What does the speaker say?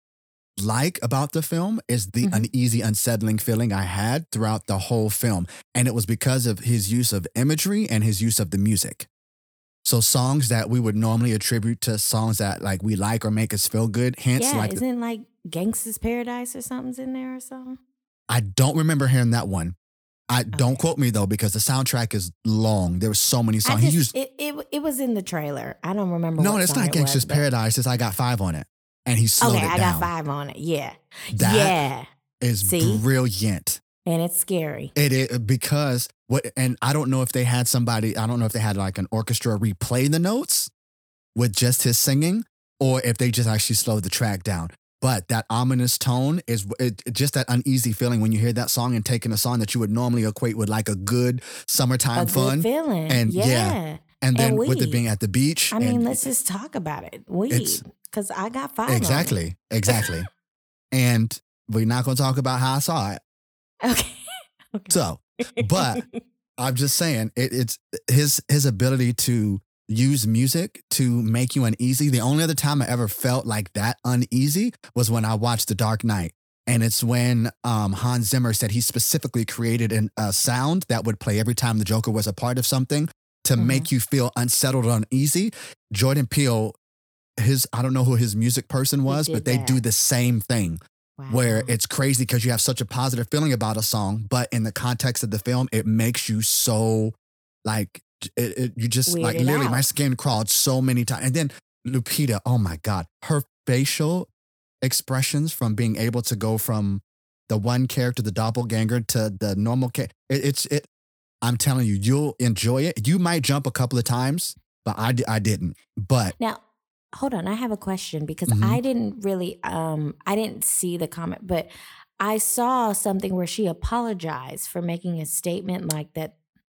like about the film is the Mhm. uneasy, unsettling feeling I had throughout the whole film. And it was because of his use of imagery and his use of the music. So songs that we would normally attribute to songs that like we like or make us feel good, hence yeah, like the- isn't like Gangsta's Paradise or something's in there or something? I don't remember hearing that one. I don't Okay. quote me though because the soundtrack is long. There were so many I songs. just, he used it, it it was in the trailer. I don't remember. no, what it's song not it was, Gangsta's but- Paradise. It's I got five on it, and he slowed Okay, it I down. got five on it. Yeah, That yeah, is See? brilliant. and it's scary. It is because what, and I don't know if they had somebody. I don't know if they had like an orchestra replay the notes with just his singing, or if they just actually slowed the track down. But that ominous tone is it, it- just that uneasy feeling when you hear that song and taking a song that you would normally equate with like a good summertime a good fun. feeling. and yeah, yeah, and then And with it weed. being at the beach. I mean, and- let's just talk about it. Weed, It's- because I got five. on it. exactly, exactly. and we're not going to talk about how I saw it. Okay. okay. So but- I'm just saying, it, it's his his ability to use music to make you uneasy. The only other time I ever felt like that uneasy was when I watched The Dark Knight. And it's when um, Hans Zimmer said he specifically created an, a sound that would play every time the Joker was a part of something to Mhm. make you feel unsettled or uneasy. Jordan Peele, his I don't know who his music person was, did but they that. do the same thing Wow. where it's crazy because you have such a positive feeling about a song, but in the context of the film, it makes you so like it, it- you just like Weirded literally my out. skin crawled so many times. And then Lupita, oh my god, her facial expressions from being able to go from the one character, the doppelganger, to the normal character. It, it's it. I'm telling you, you'll enjoy it. You might jump a couple of times, but I, di- I didn't. But now. Hold on, I have a question because Mhm. I didn't really, um, I didn't see the comment, but I saw something where she apologized for making a statement like that.